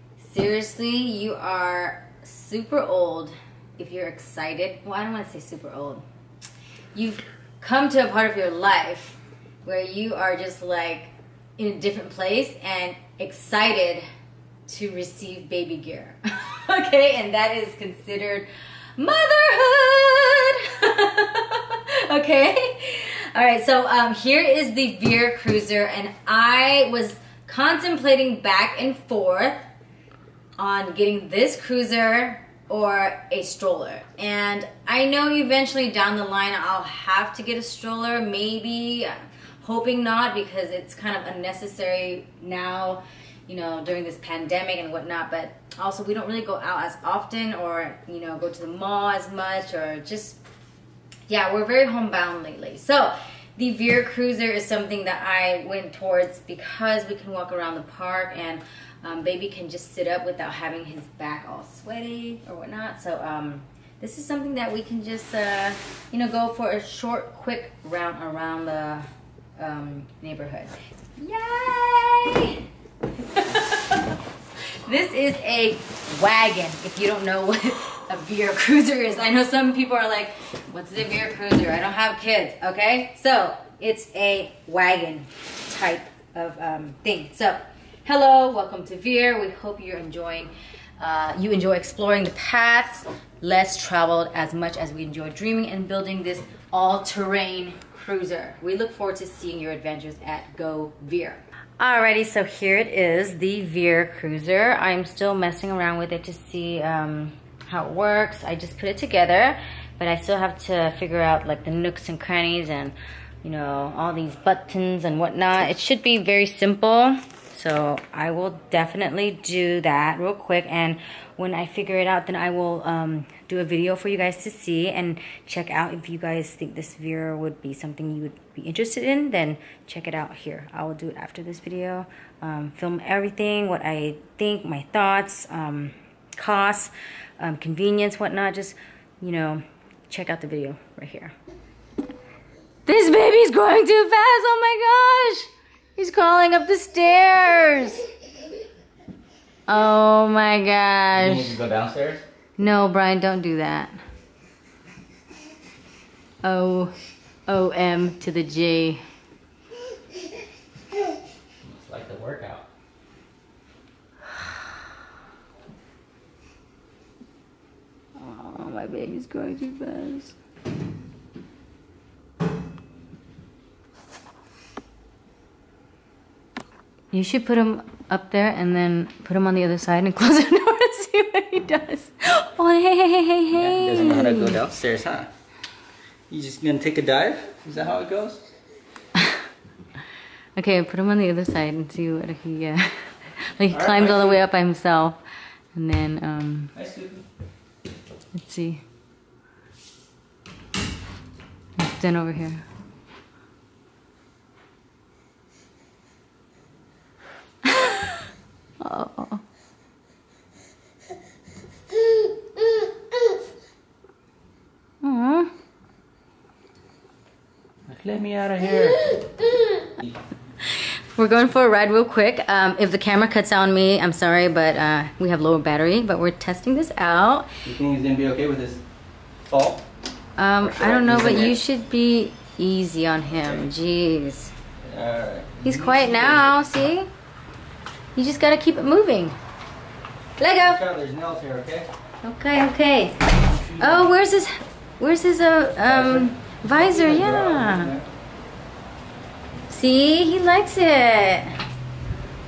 seriously, you are super old if you're excited. Well, I don't want to say super old. You've come to a part of your life where you are just like in a different place and excited to receive baby gear. okay, and that is considered motherhood. okay, all right. So um, here is the Veer Cruiser, and I was contemplating back and forth on getting this cruiser or a stroller. And I know eventually down the line I'll have to get a stroller, maybe, hoping not because it's kind of unnecessary now you know, during this pandemic and whatnot. But also, we don't really go out as often or, you know, go to the mall as much or just, yeah, we're very homebound lately. So, the Veer Cruiser is something that I went towards because we can walk around the park and um, baby can just sit up without having his back all sweaty or whatnot. So, um, this is something that we can just, uh, you know, go for a short, quick round around the um, neighborhood. Yay! this is a wagon, if you don't know what a Veer Cruiser is. I know some people are like, what's the Veer Cruiser? I don't have kids, okay? So, it's a wagon type of um, thing. So, hello, welcome to Veer. We hope you're enjoying, uh, you enjoy exploring the paths less traveled as much as we enjoy dreaming and building this all-terrain cruiser. We look forward to seeing your adventures at Go Veer. Alrighty, so here it is, the Veer Cruiser. I'm still messing around with it to see um, how it works. I just put it together, but I still have to figure out like the nooks and crannies and you know, all these buttons and whatnot. It should be very simple. So I will definitely do that real quick. And when I figure it out, then I will um, do a video for you guys to see and check out if you guys think this Veer would be something you would be interested in, then check it out here. I will do it after this video. Um, film everything, what I think, my thoughts, um, costs, um, convenience, whatnot. Just, you know, check out the video right here. This baby's going too fast. Oh my gosh. He's crawling up the stairs. Oh my gosh. You need to go downstairs? No, Brian, don't do that. O O M to the J. It's like the workout. Oh, my baby's going too fast. You should put him up there and then put him on the other side and close the door to see what he does. Oh, hey, hey, hey, hey, Yeah, hey. he doesn't know how to go downstairs, huh? You just gonna take a dive? Is that how it goes? Okay, put him on the other side and see what he, uh, like he Alright, climbs all the way up by himself. And then, um, Hi, Susan. Let's see. Then over here. oh. Aw. Let me out of here. We're going for a ride real quick. Um, if the camera cuts out on me, I'm sorry, but uh, we have lower battery, but we're testing this out. You think he's gonna be okay with this fall? Um, I don't I know, but you should be easy on him. Jeez. Alright. He's quiet now, see? You just gotta keep it moving. Let Watch go. out, there's nails here, okay? Okay, okay. Oh, where's his, where's his, uh, um, visor? Yeah. See, he likes it.